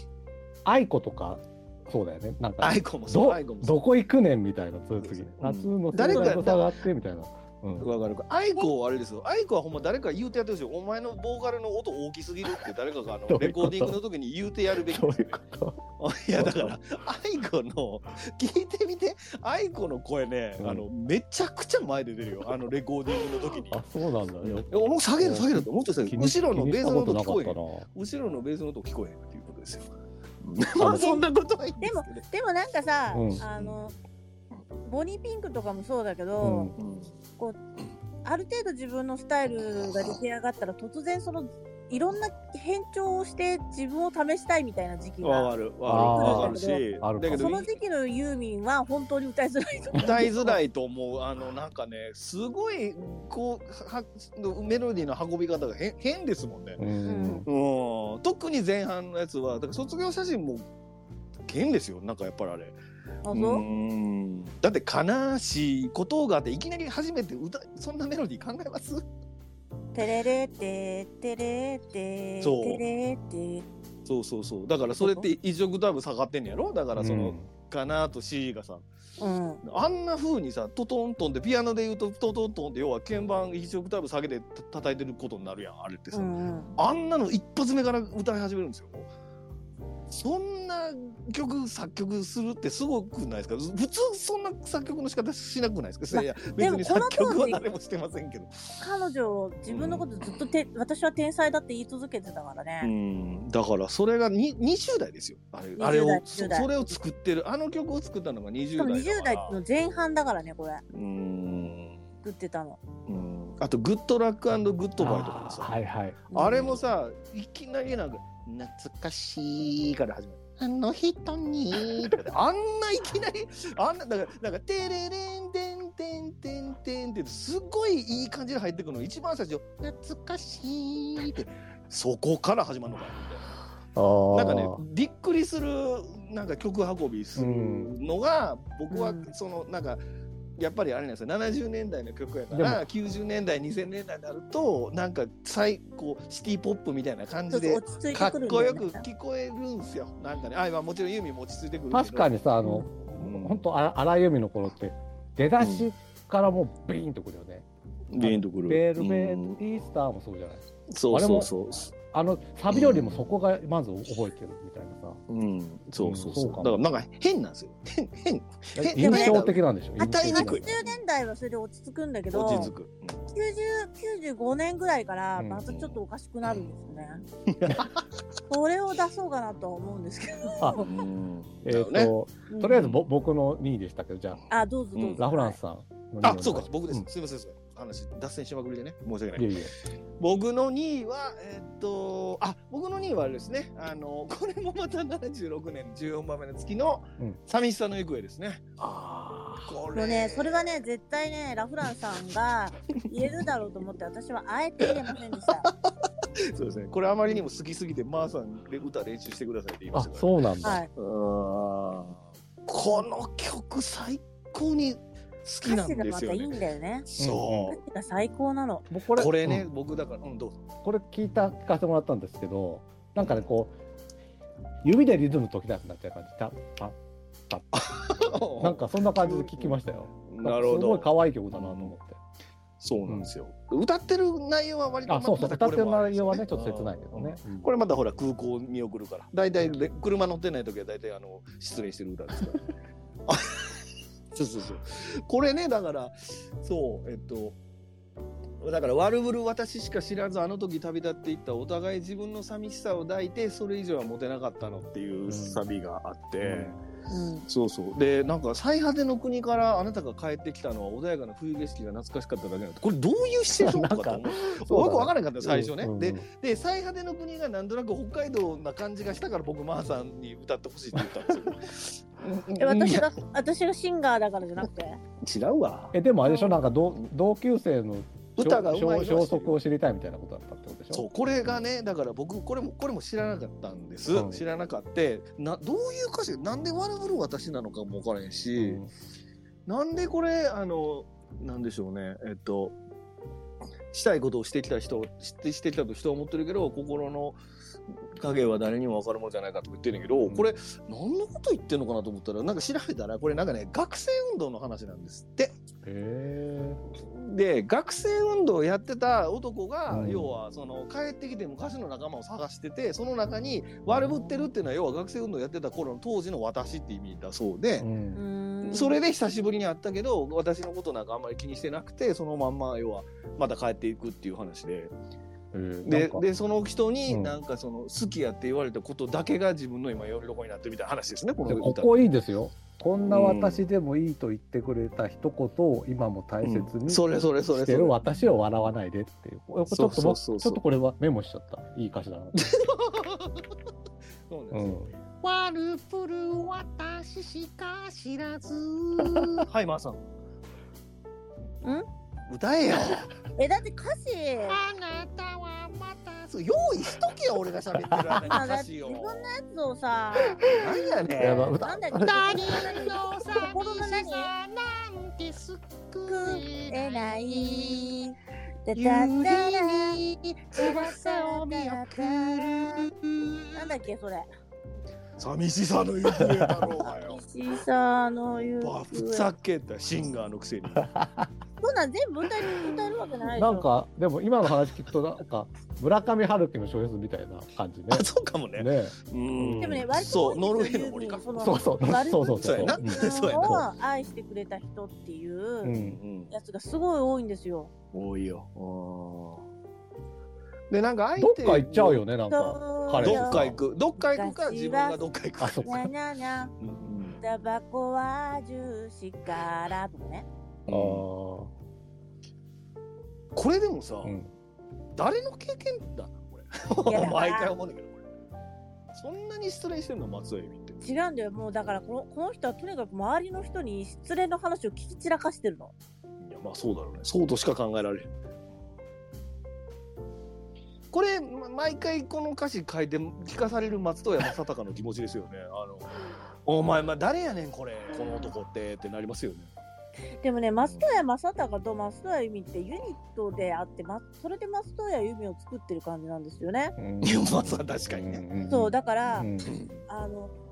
愛子とかそうだよねなんかアイコンもそう、どアイコンもそうど。こ行くねんみたいなそういう次夏の誰かが下があってみたいなうんわかるか。アイコンはあれですよ。アイコンはほんま誰か言うてやってほしい。お前のボーカルの音大きすぎるって誰かが あどのういレうことコーディングの時に言うてやるべきそでうすいようこと いやだからアイコの聞いてみて。アイコの声ね、うんあのめちゃくちゃ前で出るよ。あのレコーディングの時に。あそうなんだよおもう下げる下げるってもっと下げ気る。に後ろのベースの音聞こえ気にしへたん。こ後ろのベースの音聞こえへんっていうことですよ。の まあそんなことはいいんですけど。でもなんかさ、うんあのボニーピンクとかもそうだけとなうんど、ある程度自分のスタイルが出来上がったら突然そのいろんな変調をして自分を試したいみたいな時期うんわがかるわかるわかるしあーあるかもだけどその時期のユーミンは本当に歌いづらいと思う歌いづらいと思うあのなんかねすごいこうはメロディーの運び方が変変ですもんねううんんうん特に前半のやつはだから卒業写真も変ですよなんかやっぱりあれあそううーんだって悲しいことがあっていきなり初めて歌そんなメロディー考えますテレレテテレテそうテレテそうそうそうだからそれって一色多分下がってんねやろだからその、かなと C がさうんあんな風にさトトントンってピアノで言うとトトントンって要は鍵盤一色多分下げてた叩いてることになるやんあれってさ、うんうんあんなの一発目から歌い始めるんですよ。そんな曲作曲するってすごくないですか普通そんな作曲の仕方しなくないですか、それいや別でもにこの作曲は当時誰もしてませんけど。彼女自分のことずっとて、私は天才だって言い続けてたからうね、んだからそれがに20代ですよあれあれ20代をそ10代それを作ってるあの曲を作ったのが20しかも代20だか代らの前半だからねこれうん作ってたのうんあと「グッドラックグッドバイ」とかもさあーはいはいあれもさいきなりなんか「懐かしい」から始まる。あの人にあんないきなり、あんな、なんか、なんか、てれれんてんてんてんてんって、すごいいい感じで入ってくるの。一番最初、懐かしいってそこから始まるのかよななんかね、びっくりする、なんか曲運びするのが、僕はうん、その、なんか、やっぱりあれなんですよ70年代の曲やかでら90年代2000年代になるとなんか最こうシティポップみたいな感ちょじっとで落ち着いかてっくるんだこよよくね聞こえるんすよなんかねあまあもちろんユーミンも落ち着いてくるけど確かにさあの、うん本当あ荒井由実の頃って出だしからもうビーンとくるよね、ビーンとくる。ベールベうんーイースターもそうじゃないそうそうそう。あのサビよりもそこがまず覚えてるみたいなさうん、そうそうそううんそうかもだからなんか変なんですよ。変、変、え印象的なんでしょ当たりにくい印90年代はそれで落ち着くんだけど落ち着く。 90 95年ぐらいからまたちょっとおかしくなるんですね、 それを出そうかなとは思うんですけうど、ん。象的なだえっ、よと、とりあえずぼ僕の2位でしたけどじゃああどうぞどうぞ、うんラフランスさんのあ二位、そうか、僕ですん。すいません、すいません。話、脱線しまくりでね。申し訳ないい。えいえ僕の2位は、えっと、あ、僕の2位はあれですね。あの、 これもまた76年14番目の月のうん寂しさの行方ですね。あこもうね、それはね、絶対ね、ラフランさんが言えるだろうと思って、私はあえて入れませんでした。そうですね。これあまりにも好きすぎて、マーさんで歌練習してくださいって言いあまあしたから、ね。そうなんだ、はい、うーんこの曲最高に好きな歌ん詞がでますよたいいねん。だよね。そ歌詞が最高なの。僕こう。れこれね、うん僕だから、うん、どうぞ。これ聞いた聞かせてもらったんですけどなんかねこう指でリズム解きたくなっちゃう感じたあなんかそんな感じで聞きましたよ なるほすごいど。可愛い曲だなと思って、そうなんですよ。歌ってる内容は割とあそうそうま歌たっこてるれもあれ内です容よはねちょっと切ないけどね。うんこれまたほら空港見送るから。大体で車乗ってない時は大体あの失礼してる歌ですから。 あそうそうそう。これねだからそうえっと。だから悪ぶる私しか知らずあの時旅立っていったお互い自分の寂しさを抱いてそれ以上は持てなかったのっていうサビがあって、うん。そうそうでなんか「最果ての国からあなたが帰ってきたのは穏やかな冬景色が懐かしかっただけなんだ」これどういうシチュエーションかと思うそうだねよく分からなかった最初ね、うんうんでで最果ての国がなんとなく北海道な感じがしたから僕マーさんに歌ってほしいって言ったんですようん。え、い私やが、私がシンガーだからじゃなくて。違うわえでもあれでしょなんか同同級生の歌がうまいのは知ってる消息を知りたいみたいなことだったってことでしょそうこれがねだから僕これもこれも知らなかったんです、うん知らなかってなどういう歌詞なんで悪ぶる私なのかも分からへんし、うんなんでこれあのなんでしょうねえっとしたいことをしてきた人してしてきたと人は思ってるけど心の影は誰にも分かるものじゃないかとか言ってるんだけど、んこれ何のこと言ってんのかなと思ったらなんか調べたらこれなんかね学生運動の話なんですって。へえで学生運動をやってた男が、うん要はその帰ってきて昔の仲間を探しててその中に悪ぶってるっていうのは要は学生運動やってた頃の当時の私って意味だそうで。うんうん。それで久しぶりに会ったけど私のことなんかあんまり気にしてなくてそのまんま要はまた帰っていくっていう話でえーなんでかでその人にうんなんかその好きやって言われたことだけが自分の今よりどこになってるみたいな話ですねこでのこ歌こいいですよこんな私でもいいと言ってくれた一言を今も大切うんにそれそれそしれそてれる私を笑わないでっていうこれちそょうっとそもうちょそうっとこれはメモしちゃったいい歌詞だな、 そうなんうんですよ、悪プル私しか知らず。はいマーさんん歌えよえ、だって歌詞。あなたはまたそう用意しとけよ俺が喋ってる間に歌詞を あだって自分そうさ。何やねやばん歌なんだっけ。他人の心の寂し何。さなんて救ええな。ないい。夕だだだだ日に翼を見送なんる。だっけ、それ。寂しさの行方だろう がよ石井さんの言う。バフざけたシンガーのくせにそんなん全部歌える、歌えるわけないでしなょ。んかでも今の話聞くとなんか村上春樹の小説みたいな感じね あそうかもねねうんでもね、割そうと多ノルウいェですーよの森かユーミンそうそうのそうそうそうそうやなうんそうや自分なを愛してくれた人っていううんうんやつがすごい多いんですよ。多いよあーでなんか相どっ手か行っちゃうよねなんか彼どはっか行くどっか行くか昔は自分がどっか行くあそっかなななうんうんタバコは重視からとかね。あーこれでもさ、うん誰の経験だなこいやだれから毎回思うんだけどこれそんなに失礼してるの松尾由美って違うんだよ。もうだからこのこの人はとにかく周りの人に失恋の話を聞き散らかしてるの。いやまあそうだろうねそうとしか考えられへんこれま毎回この歌詞書いて聞かされる松任谷正隆の気持ちですよねあのお前まあ誰やねんこれこの男ってってなりますよねでもね、松任谷正隆と松任谷由実ってユニットであって、ま、それで松任谷由実を作ってる感じなんですよね。うんいやまあさ確かにねんんんそう、だから、うんあの